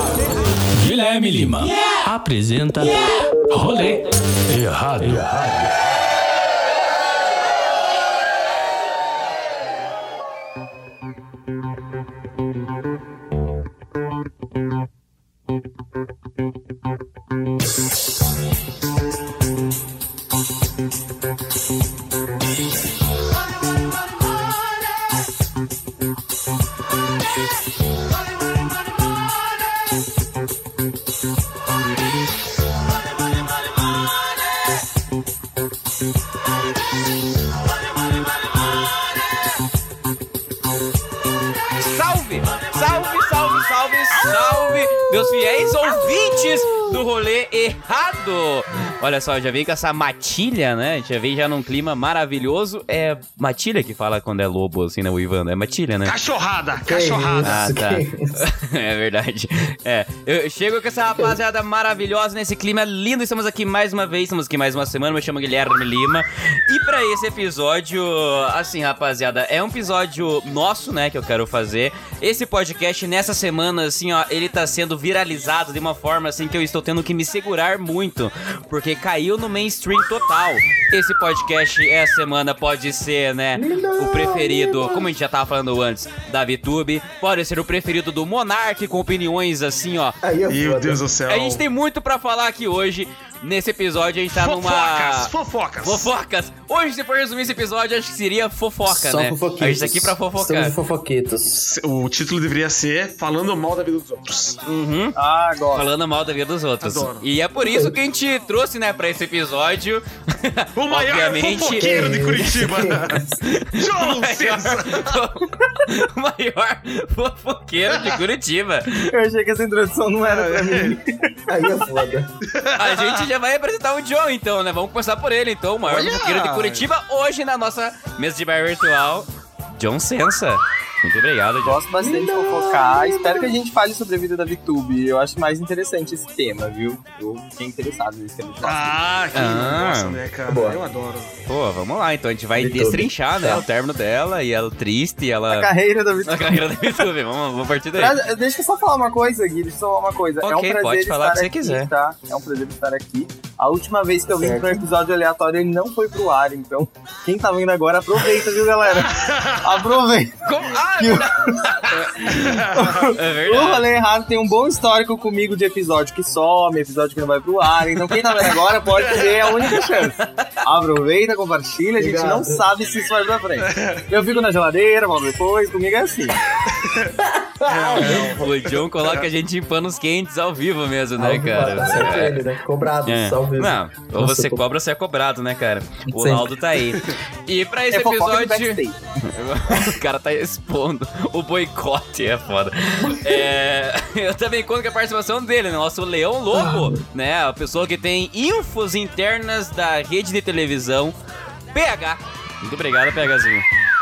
Guilherme Lima apresenta Rolê Errado. Salve! Meus fiéis ouvintes do rolê errado! Olha só, já veio com essa matilha, né? Já veio já num clima maravilhoso. É matilha que fala quando é lobo, assim, né, o Ivan? É matilha, né? Cachorrada, Que cachorrada. Ah, tá. é verdade. É, eu chego com essa rapaziada maravilhosa nesse clima lindo. Estamos aqui mais uma vez, estamos aqui mais uma semana. Me chamo Guilherme Lima. E pra esse episódio, assim, rapaziada, é um episódio nosso, né, que eu quero fazer. Esse podcast nessa semana, assim, ó, ele tá sendo viralizado de uma forma, assim, que eu estou tendo que me segurar muito, porque caiu no mainstream total. Esse podcast essa semana pode ser, né, o preferido, como a gente já tava falando antes, da VTube, pode ser o preferido do Monark, com opiniões assim, ó. É Meu. Deus do céu. A gente tem muito pra falar aqui hoje. Nesse episódio a gente tá Fofocas, numa. fofocas. Fofocas! Hoje, se for resumir esse episódio, acho que seria fofoca, Só né? fofoquitos. A gente tá aqui pra fofocar. Estamos fofoquitos. O título deveria ser Falando Mal da Vida dos Outros. Uhum. Ah, agora. Falando mal da vida dos outros. Adoro. E é por isso que a gente trouxe, né, pra esse episódio. O maior Obviamente. fofoqueiro de Curitiba. João maior- César. o maior fofoqueiro de Curitiba. Eu achei que essa introdução não era pra mim. Aí é foda. A gente já vai apresentar o John, então, né? Vamos começar por ele, então. O maior Olha! de Curitiba, hoje na nossa mesa de bar virtual, John Sensa. Muito obrigado, John. Gosto bastante de fofocar. Espero que a gente fale sobre a vida da VTube. Eu acho mais interessante esse tema, viu? Eu fiquei interessado nesse tema. Ah, quem Ah. não gosta, né, cara? Boa. Eu adoro. Pô, vamos lá, então. A gente vai VTube. destrinchar, né? Tá. O término dela e ela triste e A ela... carreira da VTube. carreira da YouTube. Vamos, vamos partir daí. Pra- Deixa eu só falar uma coisa, Gui. Deixa eu só falar uma coisa. é um Ok, prazer pode falar o estar que você aqui, quiser. Tá? É um prazer estar aqui. A última vez que eu vim Certo. para um episódio aleatório, ele não foi pro ar. Então, quem tá vindo agora, aproveita, viu, galera? aproveita. Como? Ah, o- é O verdade. Rolê Errado tem um bom histórico comigo de episódio que some, episódio que não vai pro ar. Então, quem tá vendo agora pode ter a única chance. Aproveita, compartilha. A gente Obrigado. não sabe se isso vai pra frente. Eu fico na geladeira, volto depois. Comigo é assim. O John coloca a gente em panos quentes ao vivo mesmo, né, cara? Tá certo ele, né? Cobrado, É. só ao vivo. Não, ou Nossa, você tô- cobra ou você é cobrado, né, cara? O Sempre. Laudo tá aí. E pra esse é episódio. o cara tá expondo o boicote, é foda. É, eu também conto com a participação dele, né? Nosso Leão Lobo, né? A pessoa que tem infos internas da rede de televisão PH. Muito obrigado, PHzinho.